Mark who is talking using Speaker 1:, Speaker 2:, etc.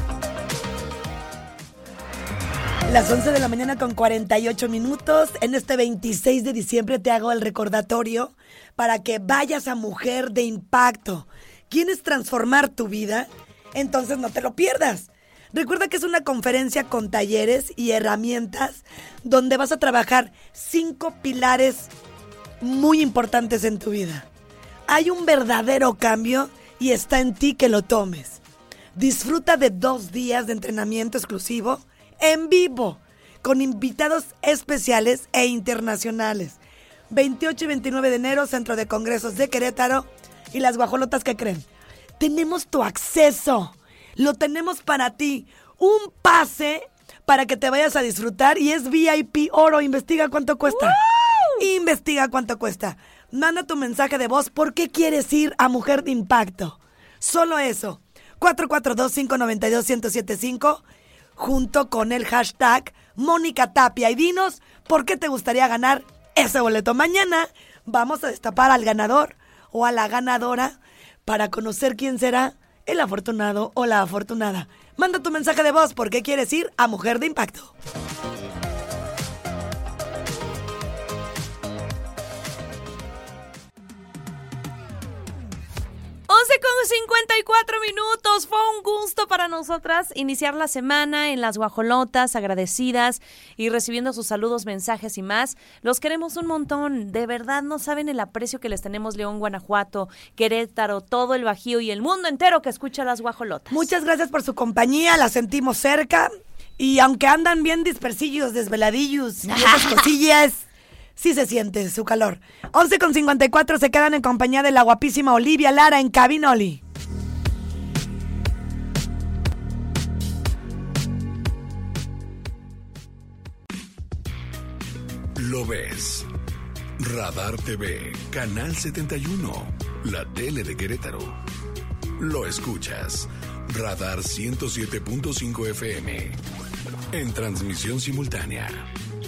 Speaker 1: Las 11 de la mañana con 48 minutos. En este 26 de diciembre te hago el recordatorio para que vayas a Mujer de Impacto. ¿Quieres transformar tu vida? Entonces no te lo pierdas. Recuerda que es una conferencia con talleres y herramientas donde vas a trabajar cinco pilares muy importantes en tu vida. Hay un verdadero cambio y está en ti que lo tomes. Disfruta de dos días de entrenamiento exclusivo en vivo con invitados especiales e internacionales. 28 y 29 de enero, Centro de Congresos de Querétaro. Y las guajolotas que creen. Tenemos tu acceso. Lo tenemos para ti. Un pase para que te vayas a disfrutar y es VIP oro. Investiga cuánto cuesta. Investiga cuánto cuesta. Manda tu mensaje de voz. ¿Por qué quieres ir a Mujer de Impacto? Solo eso. 442-592-1075 junto con el hashtag Mónica Tapia. Y dinos por qué te gustaría ganar ese boleto. Mañana vamos a destapar al ganador o a la ganadora para conocer quién será el afortunado o la afortunada. Manda tu mensaje de voz por qué quieres ir a Mujer de Impacto.
Speaker 2: 11 con 54 minutos. Fue un gusto para nosotras iniciar la semana en las guajolotas, agradecidas y recibiendo sus saludos, mensajes y más. Los queremos un montón. De verdad no saben el aprecio que les tenemos León, Guanajuato, Querétaro, todo el Bajío y el mundo entero que escucha las guajolotas.
Speaker 1: Muchas gracias por su compañía, la sentimos cerca. Y aunque andan bien dispersillos, desveladillos y esas cosillas, sí se siente su calor. 11 con 54 se quedan en compañía de la guapísima Olivia Lara en Cabinoli.
Speaker 3: Lo ves, Radar TV, Canal 71, la tele de Querétaro. Lo escuchas. Radar 107.5 FM. En transmisión simultánea.